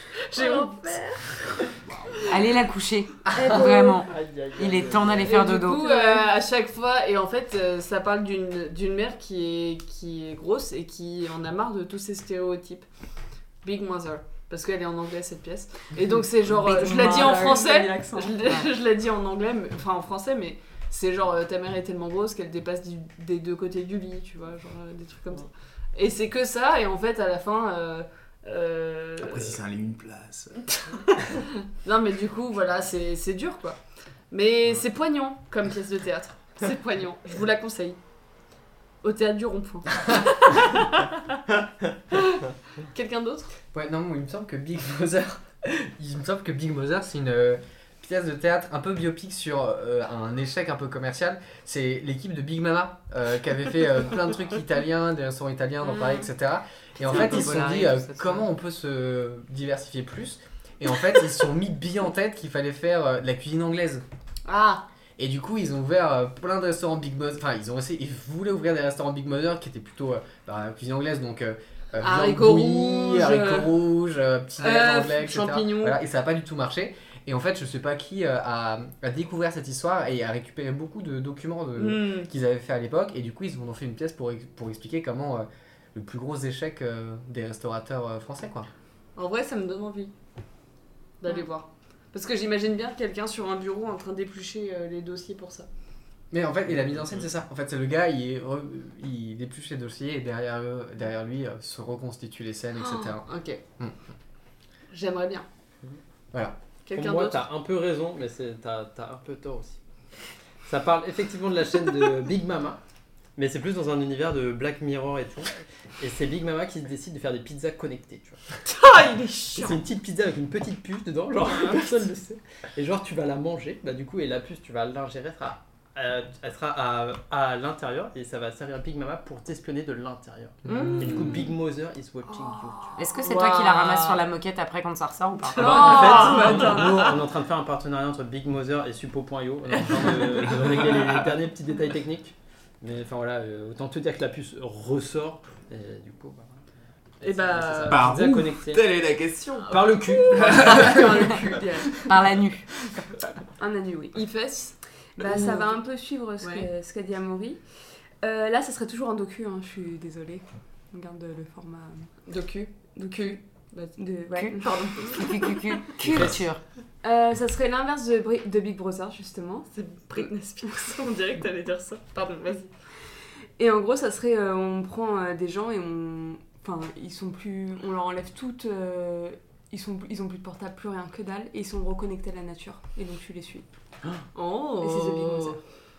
J'ai honte. Allez la coucher. bon. Ah, Vraiment. Aïe, aïe, Il aïe, est temps d'aller Et faire du dodo. coup, euh, à chaque fois, et en fait, euh, ça parle d'une d'une mère qui est, qui est grosse et qui en a marre de tous ces stéréotypes. Big Mother. Parce qu'elle est en anglais cette pièce. Et donc, c'est genre. euh, Big je la dis en Mother, français. l'accent. Je l'ai- je l'ai dit en anglais, mais- enfin en français, mais c'est genre euh, ta mère est tellement grosse qu'elle dépasse du- des deux côtés du lit, tu vois, genre euh, des trucs comme ça. Et c'est que ça, et en fait à la fin. euh, euh, Après, si c'est un lit, une place. non, mais du coup, voilà, c'est c'est dur quoi. Mais c'est poignant comme pièce de théâtre. C'est poignant, je vous la conseille. Au théâtre du rond-point. Quelqu'un d'autre Ouais, non, il me semble que Big Mother. il me semble que Big Mother, c'est une euh, pièce de théâtre un peu biopic sur euh, un échec un peu commercial. C'est l'équipe de Big Mama euh, qui avait fait euh, plein de trucs italiens, des restaurants italiens dans Paris, etc. Et en Mm. C'est un fait, peu ils se sont Polaris, dit euh, tout ça, tout comment on peut se diversifier plus. Et en fait, ils se sont mis bien en tête qu'il fallait faire euh, de la cuisine anglaise. Ah Et du coup, ils ont ouvert euh, plein de restaurants Big Mother. Enfin, ils ont essayé, ils voulaient ouvrir des restaurants Big Mother qui étaient plutôt euh, bah, cuisine anglaise, donc euh, euh, viande Haricots bouillie, rouges, euh, haricots rouges, euh, petits euh, euh, anglais, etc. champignons. Voilà, et ça n'a pas du tout marché. Et en fait, je sais pas qui euh, a, a découvert cette histoire et a récupéré beaucoup de documents de- Euh. Hmm. qu'ils avaient fait à l'époque. Et du coup, ils ont fait une pièce pour, ex- pour expliquer comment euh, le plus gros échec euh, des restaurateurs euh, français, quoi. En vrai, ça me donne envie d'aller voir. Parce que j'imagine bien quelqu'un sur un bureau en train d'éplucher euh, les dossiers pour ça. Mais en fait, et la mise en scène, c'est ça. En fait, c'est le gars, il, est re- il épluche les dossiers et derrière, eux- derrière lui euh, se reconstituent les scènes, etc. Ah. Ok. Hmm. Mm. J'aimerais bien. Voilà. Quelqu'un Pour moi, d'autre t'as un peu raison, mais c'est- t'as t'as un peu tort aussi. Ça parle effectivement de la chaîne de Big Mama, mais c'est plus dans un univers de Black Mirror et tout. Et c'est Big Mama qui décide de faire des pizzas connectées, tu vois. Ah, il est C'est chiant une petite pizza avec une petite puce dedans, genre personne ne sait. Et genre tu vas la manger, bah du coup et la puce tu vas l'ingérer, elle sera, euh, elle sera à, à l'intérieur et ça va servir à Big Mama pour t'espionner de l'intérieur. Oh. Et Hmm. du coup Big Mother is watching Oh. you. Est-ce que c'est toi qui la ramasses sur la moquette après quand ça ressort ou pas Alors, en Ah, bah, fait, nous, on est en train de faire un partenariat entre Big Mother et Suppo.io. On est en train de, de régler les, les derniers petits détails techniques. Mais enfin voilà, euh, autant te dire que la puce ressort. Et du coup, bah, Et c'est- bah, c'est ça, par pizza où connectée. Telle est la question. Par le cul. Par la nuit. Un annu, oui. IFES Bah, ça va un peu suivre ce Ouais. que- ce qu'a dit Amaury. Euh, là, ça serait toujours en docu, hein, je suis désolée. On garde le format euh, Docu. docu. Vas-y. De... ouais, Cul. pardon. Cu- cu- cu- Culture. Euh, ça serait l'inverse de, Bri- de Big Brother, justement. C'est Britney Spears, on dirait que t'allais dire ça. Pardon, vas-y. Et en gros, ça serait euh, on prend euh, des gens et on. Enfin, ils sont plus. On leur enlève toutes. euh, Ils, sont, ils ont plus de portable, plus rien que dalle, et ils sont reconnectés à la nature. Et donc tu les suis, Oh Et c'est The Big Mother.